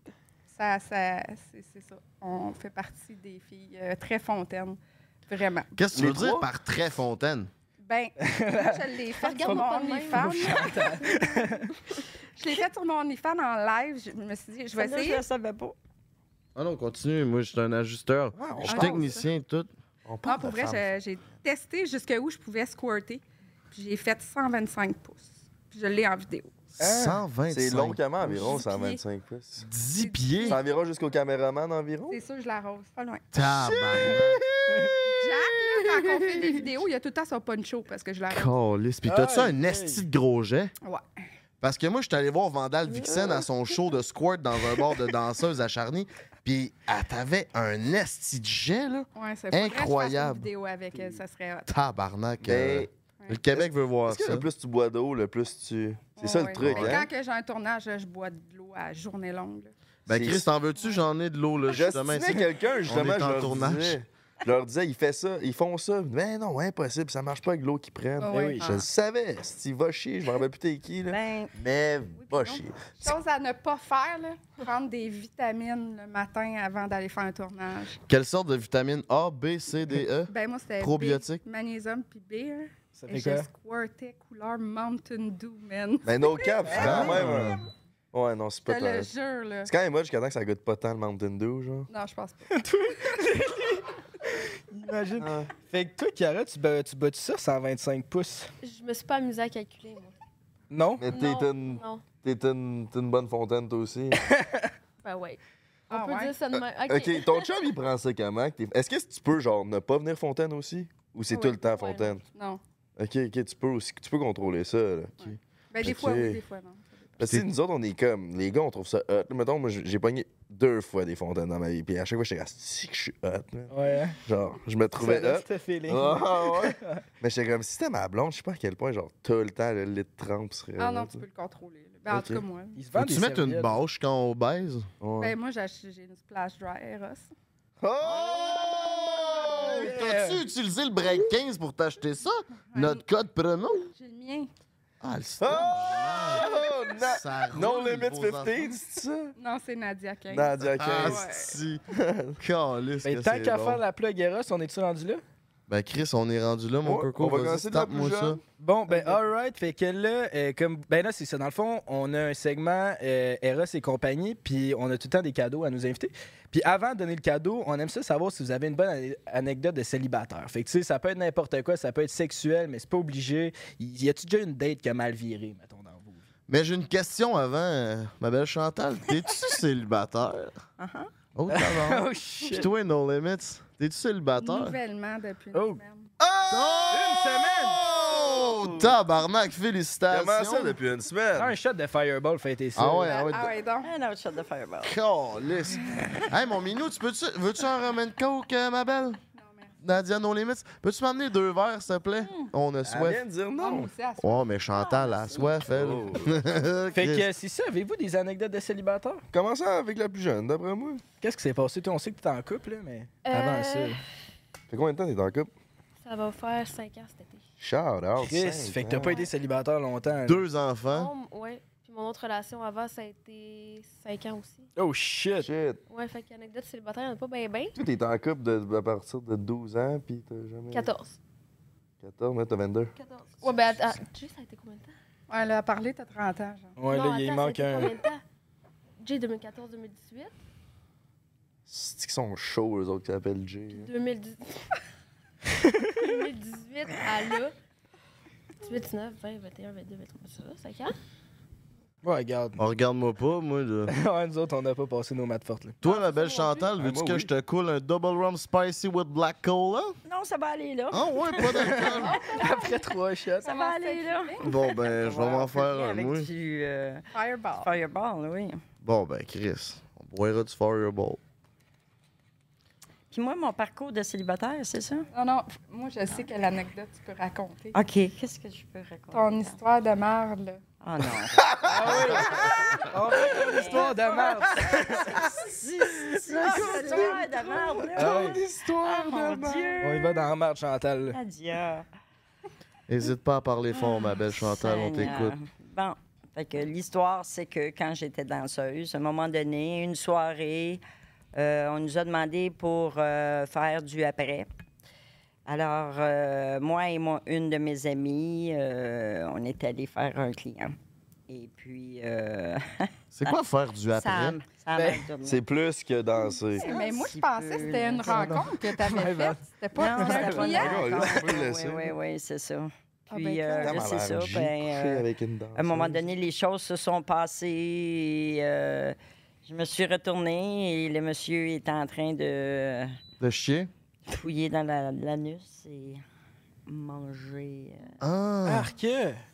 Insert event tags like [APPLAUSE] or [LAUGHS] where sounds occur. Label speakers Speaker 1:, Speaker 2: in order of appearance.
Speaker 1: Ça, ça, c'est c'est ça. On fait partie des filles euh, très fontaines. Vraiment.
Speaker 2: Qu'est-ce que tu
Speaker 3: Les
Speaker 2: veux dire
Speaker 3: trois?
Speaker 2: par très fontaine? [LAUGHS]
Speaker 1: Ben, moi, je l'ai fait sur
Speaker 4: Regarde-moi
Speaker 1: mon
Speaker 4: pas de même.
Speaker 1: OnlyFans. je l'ai fait sur mon OnlyFans en live. Je me suis dit, je vais
Speaker 5: Celle-là, Je
Speaker 1: essayer.
Speaker 5: la savais pas.
Speaker 2: Ah non, continue. Moi, je suis un ajusteur.
Speaker 3: Ah, on
Speaker 2: je suis
Speaker 1: parle,
Speaker 2: technicien et tout.
Speaker 3: On
Speaker 1: Non,
Speaker 3: parle
Speaker 1: pour
Speaker 3: de
Speaker 1: vrai, je-
Speaker 3: femmes.
Speaker 1: j'ai testé jusqu'où je pouvais squirter. Puis j'ai fait 125 pouces. Puis je l'ai en vidéo.
Speaker 6: Hein?
Speaker 2: 125.
Speaker 3: C'est long comment environ,
Speaker 1: Dix pieds.
Speaker 3: 125 pouces?
Speaker 2: 10 pieds.
Speaker 3: C'est environ jusqu'au caméraman environ?
Speaker 1: C'est sûr, je l'arrose. Oh. Pas loin.
Speaker 3: Ah,
Speaker 2: Tabarnak.
Speaker 1: Jack, là, quand on fait des vidéos, il y a tout le temps son poncho parce que je l'arrose.
Speaker 2: Calisse. Puis t'as-tu
Speaker 6: Ah,
Speaker 2: un
Speaker 6: ok.
Speaker 2: esti de gros jet?
Speaker 1: Ouais.
Speaker 2: Parce que moi, je suis allé voir Vandal Vixen à son show de squirt dans un bar de danseuse à Charny. Puis elle t'avait un esti de jet, là.
Speaker 1: Ouais, c'est faudrait que je fasse
Speaker 2: Incroyable.
Speaker 1: une vidéo avec elle, ça serait hot.
Speaker 2: Tabarnak. euh,
Speaker 3: Mais
Speaker 2: Le Québec veut voir
Speaker 3: Ben, est-ce que
Speaker 2: ça.
Speaker 3: le plus tu bois d'eau, le plus tu. C'est ça le
Speaker 1: Ouais.
Speaker 3: truc,
Speaker 1: Mais
Speaker 3: hein?
Speaker 1: Quand que j'ai un tournage, là, je bois de l'eau à journée longue. là.
Speaker 2: Ben, Chris, t'en veux-tu? J'en ai de l'eau, là, justement.
Speaker 3: J'estimais
Speaker 2: ici.
Speaker 3: quelqu'un, justement,
Speaker 2: est
Speaker 3: je
Speaker 2: en
Speaker 3: leur
Speaker 2: tournage.
Speaker 3: disais. Je leur disais, ils font ça, ils font ça. Mais non, impossible, ça marche pas avec l'eau qu'ils prennent.
Speaker 1: Ah
Speaker 3: Eh
Speaker 1: ouais.
Speaker 3: oui, je
Speaker 1: Ah.
Speaker 3: le savais. Si va chier, je me rappelle plus t'es qui, là.
Speaker 5: Ben,
Speaker 3: Mais va
Speaker 1: non.
Speaker 3: chier.
Speaker 1: Chose à ne pas faire, là, prendre des vitamines le matin avant d'aller faire un tournage.
Speaker 2: Quelle sorte de vitamine A, B, C, D,
Speaker 3: [LAUGHS]
Speaker 2: E?
Speaker 1: Ben moi, c'était B,
Speaker 2: Probiotique.
Speaker 1: magnésium puis B. hein.
Speaker 6: Ça
Speaker 1: Et
Speaker 6: fait
Speaker 1: je
Speaker 6: quoi?
Speaker 1: squirtais couleur Mountain Dew, man.
Speaker 3: Mais Ben, no cap, c'est
Speaker 2: Ah.
Speaker 3: quand même. un- Ouais, non, c'est
Speaker 1: Je
Speaker 3: pas
Speaker 1: te le
Speaker 3: tant.
Speaker 1: jure, là.
Speaker 3: C'est quand même moi jusqu'à temps que ça goûte pas tant le Mountain Dew, genre.
Speaker 1: Non, je pense pas.
Speaker 6: Imagine.
Speaker 3: Ah.
Speaker 6: Fait que toi, Cara, tu, bats- tu bats-tu ça 125 pouces?
Speaker 4: Je me suis pas amusée à calculer, moi.
Speaker 6: Non?
Speaker 3: Mais
Speaker 4: non,
Speaker 3: t'es une,
Speaker 4: non.
Speaker 3: t'es une, t'es une bonne fontaine,
Speaker 1: [LAUGHS]
Speaker 3: toi aussi.
Speaker 4: Ben ouais. On
Speaker 1: Ah
Speaker 4: peut
Speaker 1: ouais?
Speaker 4: dire ça de même. OK.
Speaker 3: OK, ton chum, il prend ça comment? que t'es- Est-ce que tu peux, genre, ne pas venir Fontaine aussi? Ou c'est
Speaker 1: Ouais,
Speaker 3: tout le temps
Speaker 4: ouais,
Speaker 3: Fontaine?
Speaker 1: Non.
Speaker 3: OK, OK, tu peux aussi, tu peux contrôler ça, là. OK.
Speaker 1: Ben des
Speaker 3: Ok.
Speaker 1: fois, oui, des fois, non.
Speaker 3: Parce que tu sais, nous autres, on est comme, les gars, on trouve ça hot. Mettons, moi, j'ai j'ai pogné deux fois des fontaines dans ma vie. Puis à chaque fois, je suis si que je suis hot. man.
Speaker 6: Ouais. hein?
Speaker 3: Genre, je me
Speaker 6: Ça
Speaker 3: trouvais
Speaker 6: donne
Speaker 3: hot.
Speaker 6: ce feeling.
Speaker 3: Ah, ouais. Mais j'étais comme, si c'était ma blonde, je sais pas à quel point, genre, tout le temps, le lit de trempe serait.
Speaker 1: Ah
Speaker 3: là,
Speaker 1: non, tu peux le contrôler. là. Ben en
Speaker 3: euh, Ok.
Speaker 1: tout cas, moi.
Speaker 6: Ils se vendent
Speaker 2: Veux-tu
Speaker 6: des
Speaker 2: mettre une
Speaker 6: serviettes.
Speaker 2: bâche quand on baise?
Speaker 3: Ouais.
Speaker 1: Ben moi, j'ai acheté- j'ai une splash dry Eros.
Speaker 3: Ah,
Speaker 1: [LAUGHS]
Speaker 2: Oh!
Speaker 6: Yeah!
Speaker 2: T'as-tu utilisé le break 15 pour t'acheter ça? Notre code promo?
Speaker 1: J'ai le mien.
Speaker 2: Ah, le
Speaker 3: Oh! na-
Speaker 2: Ça
Speaker 3: Non
Speaker 2: roule,
Speaker 3: Limit
Speaker 2: vos
Speaker 3: 15,
Speaker 2: enfants.
Speaker 3: c'est ça?
Speaker 1: Non, c'est Nadia 15.
Speaker 3: Nadia 15.
Speaker 2: Ah,
Speaker 1: ouais.
Speaker 2: si. [LAUGHS] Calisse
Speaker 6: Mais
Speaker 2: que
Speaker 6: tant
Speaker 2: c'est
Speaker 6: qu'à
Speaker 2: bon.
Speaker 6: faire la plug Eros, on est-tu rendu là?
Speaker 2: Ben, Chris, on est rendu là, mon
Speaker 3: Ouais,
Speaker 2: coco.
Speaker 3: Oh, on va
Speaker 2: Vas-y,
Speaker 3: commencer de la
Speaker 2: tape-moi
Speaker 3: plus
Speaker 2: ça.
Speaker 3: jeune.
Speaker 6: Bon, ben, alright. Fait que là, euh, comme. Ben là, c'est ça. Dans le fond, on a un segment euh, Eros et compagnie, puis on a tout le temps des cadeaux à nous inviter. Puis avant de donner le cadeau, on aime ça savoir si vous avez une bonne ane- anecdote de célibataire. Fait que, tu sais, ça peut être n'importe quoi, ça peut être sexuel, mais c'est pas obligé. Y y a-tu déjà une date qui a mal viré, mettons, dans vous?
Speaker 2: Mais j'ai une question avant, euh, ma belle Chantal.
Speaker 3: [LAUGHS]
Speaker 2: T'es-tu célibataire?
Speaker 3: Uh-huh.
Speaker 2: Oh,
Speaker 3: Ah
Speaker 2: t'as
Speaker 6: [LAUGHS] Oh,
Speaker 2: Pis
Speaker 6: shit!
Speaker 2: toi, No Limits, t'es-tu célibataire?
Speaker 1: Nouvellement depuis une
Speaker 6: Oh.
Speaker 1: semaine.
Speaker 2: Oh! Une semaine! Tabarnak, félicitations!
Speaker 3: Comment ça depuis une semaine?
Speaker 6: Un shot de fireball, fêtez ça.
Speaker 2: Ah ouais,
Speaker 1: Ah,
Speaker 2: ah ouais.
Speaker 1: ah ouais, donc.
Speaker 5: un autre shot de fireball.
Speaker 2: Calisse. hey, mon minou, tu peux-tu, veux-tu un Roman Coke, euh, ma belle?
Speaker 1: Non, merci.
Speaker 2: Nadia No Limits, peux-tu m'amener deux verres, s'il te plaît? On a soif.
Speaker 3: vient de dire non.
Speaker 1: Ah, moi aussi, à ce
Speaker 2: Ouais, mais Chantal a soif, elle. [LAUGHS]
Speaker 6: Fait que euh, c'est ça, avez-vous des anecdotes de célibataire?
Speaker 3: Commençons avec la plus jeune, d'après moi.
Speaker 6: Qu'est-ce qui s'est passé? Toi, on sait que t'es en couple, là, mais
Speaker 4: Euh,
Speaker 6: avant ça.
Speaker 3: Fait combien de temps t'es en couple?
Speaker 4: Ça va faire 5 ans cet été.
Speaker 3: Shout out.
Speaker 6: Chris,
Speaker 3: cinq
Speaker 6: fait que t'as
Speaker 3: ans.
Speaker 6: pas été célibataire longtemps. là.
Speaker 2: Deux
Speaker 6: Hein?
Speaker 2: enfants.
Speaker 4: Non, Oh, ouais. Puis mon autre relation avant, ça a été 5 ans aussi.
Speaker 6: Oh shit!
Speaker 3: Shit.
Speaker 4: Ouais, fait qu'anecdote célibataire, il n'y en a pas bien, bien.
Speaker 3: Toi, t'es en couple de, à partir de 12 ans, puis t'as jamais.
Speaker 4: 14.
Speaker 3: 14, mais t'as 22.
Speaker 4: 14. Ouais, ben attends. Jay, ça a été combien de temps?
Speaker 1: temps. Ouais, elle a parlé, t'as 30 ans, genre.
Speaker 6: Ouais,
Speaker 4: Non,
Speaker 6: là, il
Speaker 4: attends, ça a
Speaker 6: manque
Speaker 4: été
Speaker 6: un.
Speaker 4: Combien de temps? Jay, 2014-2018.
Speaker 3: C'est qu'ils sont chauds, eux autres, qui s'appellent Jay. hein.
Speaker 4: 2010
Speaker 6: [LAUGHS]
Speaker 4: 2018 à Ah, là. 18, 19, 20, 21, 22, 23, ça, 5 ans.
Speaker 6: Ouais, regarde.
Speaker 2: On Oh, regarde-moi pas, moi. là.
Speaker 6: [LAUGHS] ouais, nous autres, on n'a pas passé nos maths fortes, là.
Speaker 2: Toi, ma belle Chantal, veux-tu
Speaker 3: moi,
Speaker 2: que
Speaker 3: oui.
Speaker 2: je te coule un double rum spicy with black cola?
Speaker 5: Non, ça va aller là.
Speaker 2: Ah ouais, pas d'alcool.
Speaker 6: Après trois shots.
Speaker 5: Ça va aller là.
Speaker 2: bon, ben, je vais m'en faire un,
Speaker 5: avec
Speaker 2: moi.
Speaker 5: du euh,
Speaker 1: Fireball.
Speaker 5: Fireball, oui.
Speaker 2: Bon, ben, Chris, on boira du Fireball.
Speaker 5: Puis moi, mon parcours de célibataire, c'est ça?
Speaker 1: Non, non, moi, je sais quelle anecdote tu peux raconter.
Speaker 5: OK. Qu'est-ce que je peux raconter?
Speaker 1: Ton histoire de merde, là.
Speaker 5: Ah non.
Speaker 6: On fait une histoire de merde.
Speaker 5: histoire de merde, là.
Speaker 6: Ah oui.
Speaker 5: Ah, mon Dieu.
Speaker 6: On y va dans la merde, Chantal. là.
Speaker 5: Adieu.
Speaker 2: Hésite pas à parler fort, ma belle Chantal, on
Speaker 5: Seigneur.
Speaker 2: t'écoute.
Speaker 5: Bon, fait que l'histoire, c'est que quand j'étais danseuse, à un moment donné, une soirée, euh, on nous a demandé pour euh, faire du après. Alors, euh, moi et moi, une de mes amies, euh, on est allés faire un client. Et puis, euh,
Speaker 2: C'est quoi faire du
Speaker 5: ça a-
Speaker 2: après?
Speaker 5: ça a
Speaker 6: Ben,
Speaker 5: mal tourné.
Speaker 3: C'est plus que danser.
Speaker 1: Mais moi, je
Speaker 5: petit
Speaker 1: pensais que
Speaker 5: peu,
Speaker 1: c'était une
Speaker 6: là.
Speaker 1: rencontre que t'avais
Speaker 6: ben.
Speaker 1: faite. C'était pas
Speaker 5: Non,
Speaker 1: un
Speaker 5: c'était pas
Speaker 1: client.
Speaker 2: Ah,
Speaker 3: d'accord.
Speaker 5: d'accord.
Speaker 3: On peut le laisser.
Speaker 5: Oui, oui, oui, c'est ça.
Speaker 1: Ah,
Speaker 5: Puis,
Speaker 1: ben,
Speaker 5: euh,
Speaker 3: T'as
Speaker 5: là, c'est ça.
Speaker 3: malade, j'ai
Speaker 5: ben,
Speaker 3: couché
Speaker 5: euh,
Speaker 3: avec une
Speaker 5: À un moment
Speaker 3: danseuse.
Speaker 5: donné, les choses se sont passées. et, euh, je me suis retournée et le monsieur était en train de
Speaker 2: De chier?
Speaker 5: fouiller dans la- l'anus et manger. euh,
Speaker 2: Ah!
Speaker 6: Arc! euh,